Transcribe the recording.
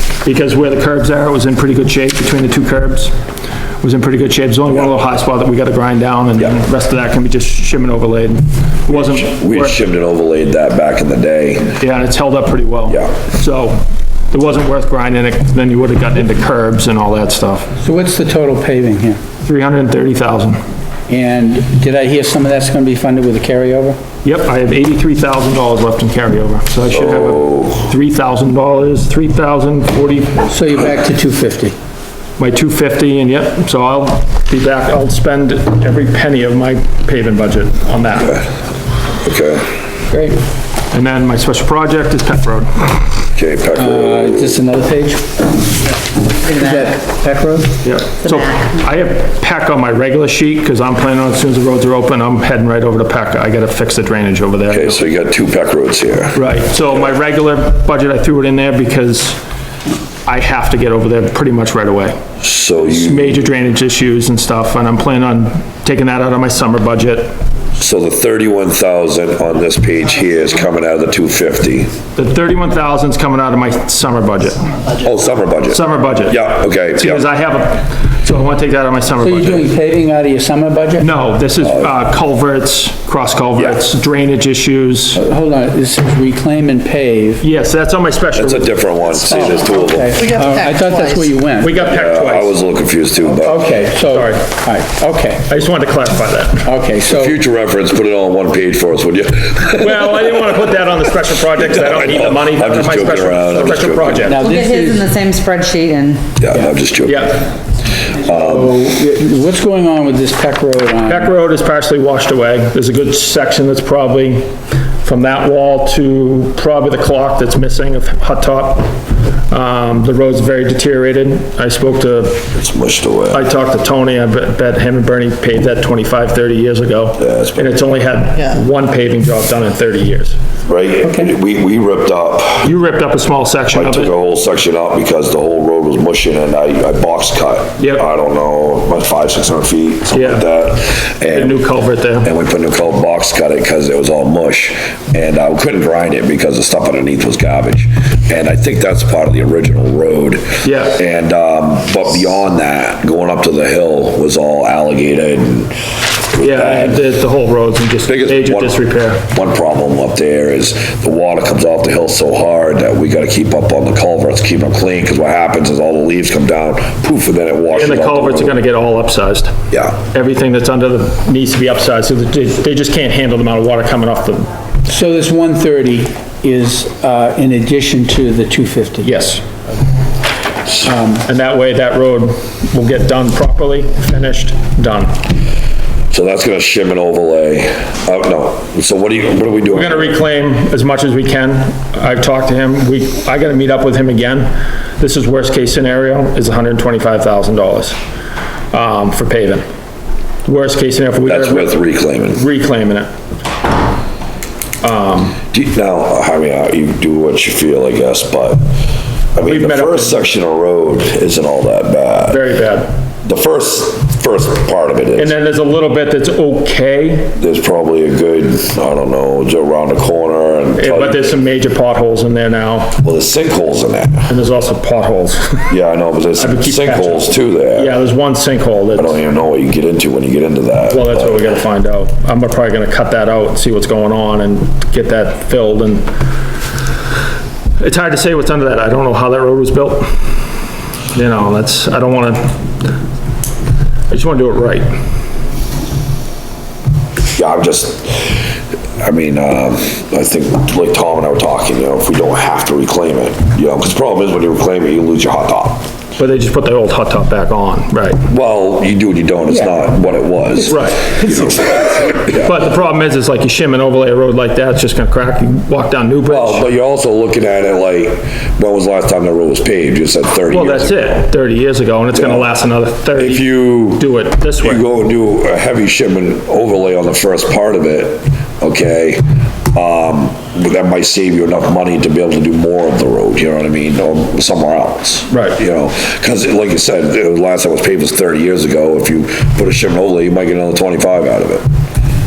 because where the curbs are, it was in pretty good shape, between the two curbs, It was in pretty good shape, there's only one little hot spot that we gotta grind down, and then the rest of that can be just shim and overlaid. It Wasn't, We had worth- shimmed and overlaid that back in the day. yeah, and it's held up pretty well. Yeah. So, it wasn't worth grinding it, then you would've gotten into curbs and all that stuff. So what's the total paving here? 330,000. And did I hear some of that's gonna be funded with a carryover? Yep, I have $83,000 left in carryover, so I should have a $3,000, 3,040, So you're back to 250. my 250, and yep, so I'll be back, I'll spend every penny of my paving budget on that. Okay, Great. And then my special project is Pet Road. okay, Peck Uh, Road. is this another page? Is that Peck Road? Yep. So I have Peck on my regular sheet, because I'm planning on, as soon as the roads are open, I'm heading right over to Peck. I gotta fix the drainage over there. Okay, so you got two Peck Roads here. Right, so my regular budget, I threw it in there because I have to get over there pretty much right away. So you, major drainage issues and stuff, and I'm planning on taking that out of my summer budget. so the thirty-one thousand on this page here is coming out of the two fifty. The thirty-one thousand's coming out of my summer budget, Oh, summer budget. summer budget. Yeah, okay, Because yeah, I have a, so I want to take that out of my summer So you're budget. doing paving out of your summer budget? No, this is uh, culverts, cross culverts, drainage issues. Hold on, this is reclaim and pave. Yes, that's on my special. it's a different one, see, there's two of them. Okay. got Oh, I Peck thought that's where you went. We got pecked Uh, I twice. was a little confused too, but Okay, so, all Sorry. right, okay, I just wanted to clarify that. okay, so, future reference, put it all on one page for us, would you? Well, I didn't want to put that on the special project, 'cause I don't need the money. I'm just My joking special- around, I'm just Special joking. project, now We'll get this his in is, the same spreadsheet and Yeah, I'm just joking. yeah. so, what's going on with this Peck Road Peck on? Road is partially washed away. There's a good section that's probably from that wall to probably the clock that's missing of Hut Top. Um, the road's very deteriorated. I spoke to, It's mushed away. I talked to Tony, I bet bet him and Bernie paved that 25, 30 years ago. it's been- And it's only had one paving job done in 30 years. Right, we, we ripped up, You ripped up a small section I of took a it. whole section out because the whole road was mushing and I, I box cut. Yep. I don't know, about five, six hundred feet, something Yeah. like that. A And, new culvert there. and we put new coat box cut it because it was all mush. And I couldn't grind it because the stuff underneath was garbage. And I think that's part of the original road. Yeah. And, um, but beyond that, going up to the hill was all alligator and Yeah, the, the whole road's in just biggest major one- disrepair. One problem up there is the water comes off the hill so hard that we gotta keep up on the culverts, keep them clean, because what happens is all the leaves come down, poof, and then it washes And out. the culverts are gonna get all upsized. Yeah, everything that's under the, needs to be upsized, so that they, they just can't handle the amount of water coming off the, So this 130 is, uh, in addition to the 250? yes. Um, And that way, that road will get done properly, finished, done. so that's gonna shim and overlay. Oh, no, so what do you, what are we doing? We're gonna reclaim as much as we can. I've talked to him, we, I gotta meet up with him again. This is worst-case scenario, is $125,000, um, for paving. Worst-case scenario, if we That's gotta with reclaiming. reclaiming it. Do you- Now, I mean, uh, you do what you feel, I guess, but, I We've mean, the met up first with- section of road isn't all that bad. Very bad. The first, first part of it And is, then there's a little bit that's okay, there's probably a good, I don't know, just around the corner and. Yeah, But there's some major potholes in there now, Well, there's sinkholes in that. and there's also potholes. Yeah, I know, but there's would keep sinkholes too there. Yeah, there's one sinkhole I don't that, even know what you get into when you get into that. well, that's what we gotta find out. I'm probably gonna cut that out, and see what's going on, and get that filled, and it's hard to say what's under that. I don't know how that road was built. You know, that's, I don't wanna, I just wanna do it right. Yeah, I'm just, I mean, um, I think, like Tom and I were talking, you know, if we don't have to reclaim it, you know, because the problem is when you reclaim it, you lose your hot top. But they just put the old hot top back on, right? Well, you do and you don't, it's not what it was. Right. But the problem is, is like you shim and overlay a road like that, it's just gonna crack. You walk down New Bridge. Well, Oh, but you're also looking at it like, when was the last time the road was paved? You said thirty Well, years that's ago. it, 30 years ago, and it's gonna Yeah. last another 30. If you- Do it this You way. go and do a heavy shipment overlay on the first part of it, okay? Um, but that might save you enough money to be able to do more of the road, you know what I mean, or somewhere else. Right. You know, cause like you said, the last time it was paved was thirty years ago, if you put a shipment overlay, you might get another twenty-five out of it.